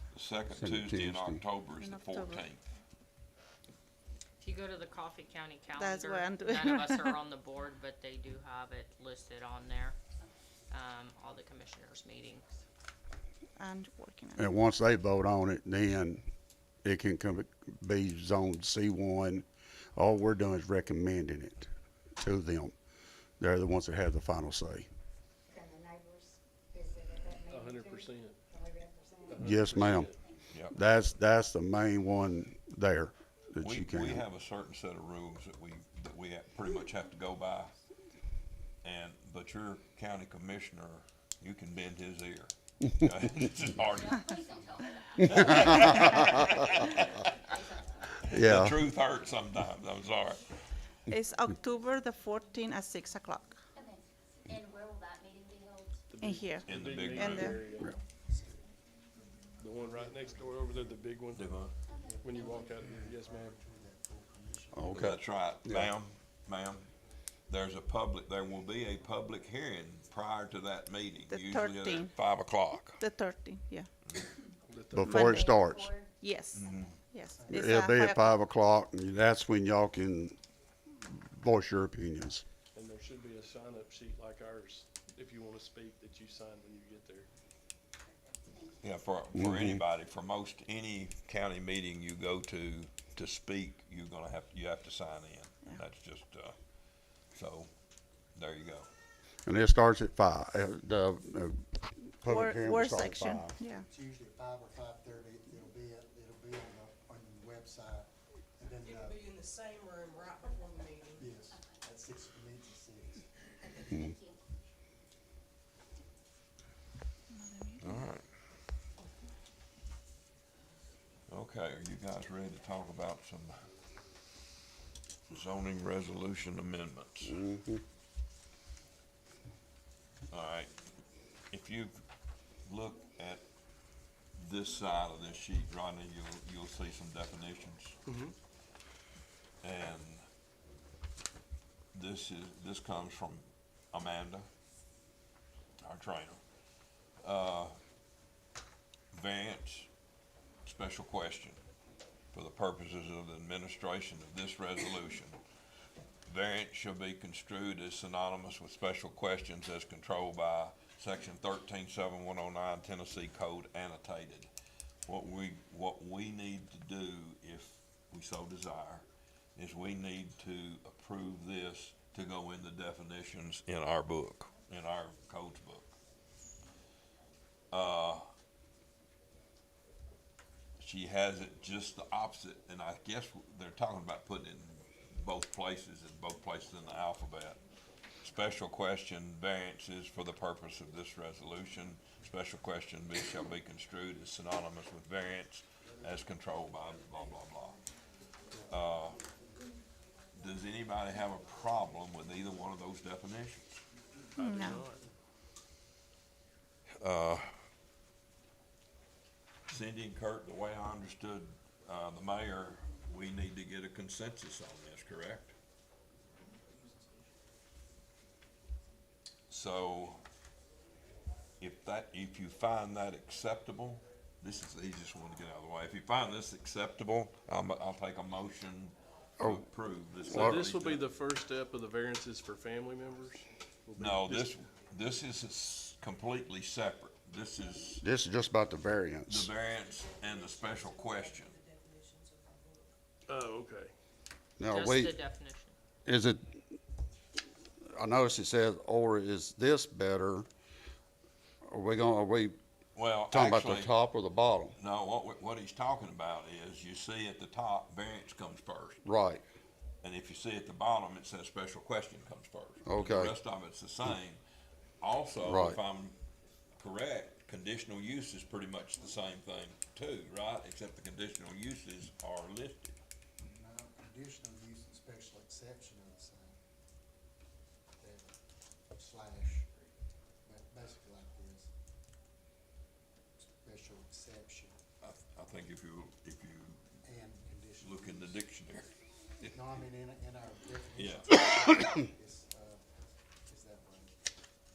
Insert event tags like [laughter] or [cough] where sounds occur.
Second Second Tuesday in Tuesday. October is In the October. fourteenth. If you go to the Coffee County That's what I'm calendar, doing. none of us are on [laughs] the board, but they do have it listed on there. Um, all the commissioners' meetings. and working on it. And once they vote on it, then it can come, be zoned C one. All we're doing is recommending it to them. They're the ones that have the final say. Can the neighbors visit at that meeting? A hundred too? percent. Can we represent? a hundred Yes, ma'am. percent. Yep. That's, that's the main one there that you We, we can. have a certain set of rules that we, that we ha- pretty much have to go by. And, but your county commissioner, you can bend his [laughs] ear. [laughs] It's just hard. The Yeah, truth hurts sometimes, I'm sorry. It's October the fourteenth at six o'clock Okay, and where will that meeting be held? in here. In the Big big meeting And the- room. area. The one right next door over there, the big one, when you walk out, yes, ma'am. okay. That's right. Ma'am, ma'am, there's a public, there will be a public hearing prior to that meeting. The usually at 13th. Five o'clock. The thirteenth, yeah. The third- Before it starts. Or- Yes, yes. It's It'll at be five at five o'clock and that's when y'all can voice your opinions. And there should be a sign-up sheet like ours, if you wanna speak, that you sign when you get there. Yeah, for, for anybody, for most, any county meeting you go to, to speak, you're gonna have, you have to sign in. That's just, uh, so, there you go. And it starts at five, uh, the, uh, War, public hearing war will start at section, five. yeah. It's usually at five or five thirty, it'll be, at- it'll be on the, on the website, and then, It'll uh, be in the same room right before the meeting. yes, at six, meet at six. Thank you. Okay, are you guys ready to talk about some zoning resolution amendments? All right, if you look at this side of this sheet, Rodney, you'll, you'll see some definitions. And this is, this comes from Amanda, our trainer. Uh, Variance, special question. For the purposes of the administration of this resolution, variance shall be construed as synonymous with special questions as controlled by section thirteen seven one oh nine Tennessee Code annotated. What we, what we need to do, if we so desire, is we need to approve this to go in the definitions in our book, in our codes book. she has it just the opposite, and I guess they're talking about putting it in both places, in both places in the alphabet. Special question variances for the purpose of this resolution. Special question be- shall be construed as synonymous with variance as controlled by blah, blah, blah. Uh, Does anybody have a problem with either one of those definitions? No, Cindy and Kurt, the way I understood, uh, the mayor, we need to get a consensus on this, correct? So, if that, if you find that acceptable, this is the easiest one to get out of the way. If you find this acceptable, I'm, I'll take a motion to Oh, approve this. So this will be the first step of the variances for family members? Will be No, this, this is s- completely separate. This is This is just about the the variance. variance and the special question. Oh, okay. Now, Just we. the definition. Is it, I noticed it says, or is this better? Are we gonna, are we Well, talking about the actually- top or the bottom? No, what, we- what he's talking about is, you see at the top, variance comes first, Right, and if you see at the bottom, it says special question comes first. The Okay. rest of it's the same. Also, Right. if I'm correct, conditional use is pretty much the same thing too, right? Except the conditional uses are listed. Now, conditional use and special exception are the same. They're Slash, but basically like this. Special exception I, I think if you, if you and conditional. look in the use. dictionary. No, I mean, in, in our definition. Yeah. It's, uh, it's that way.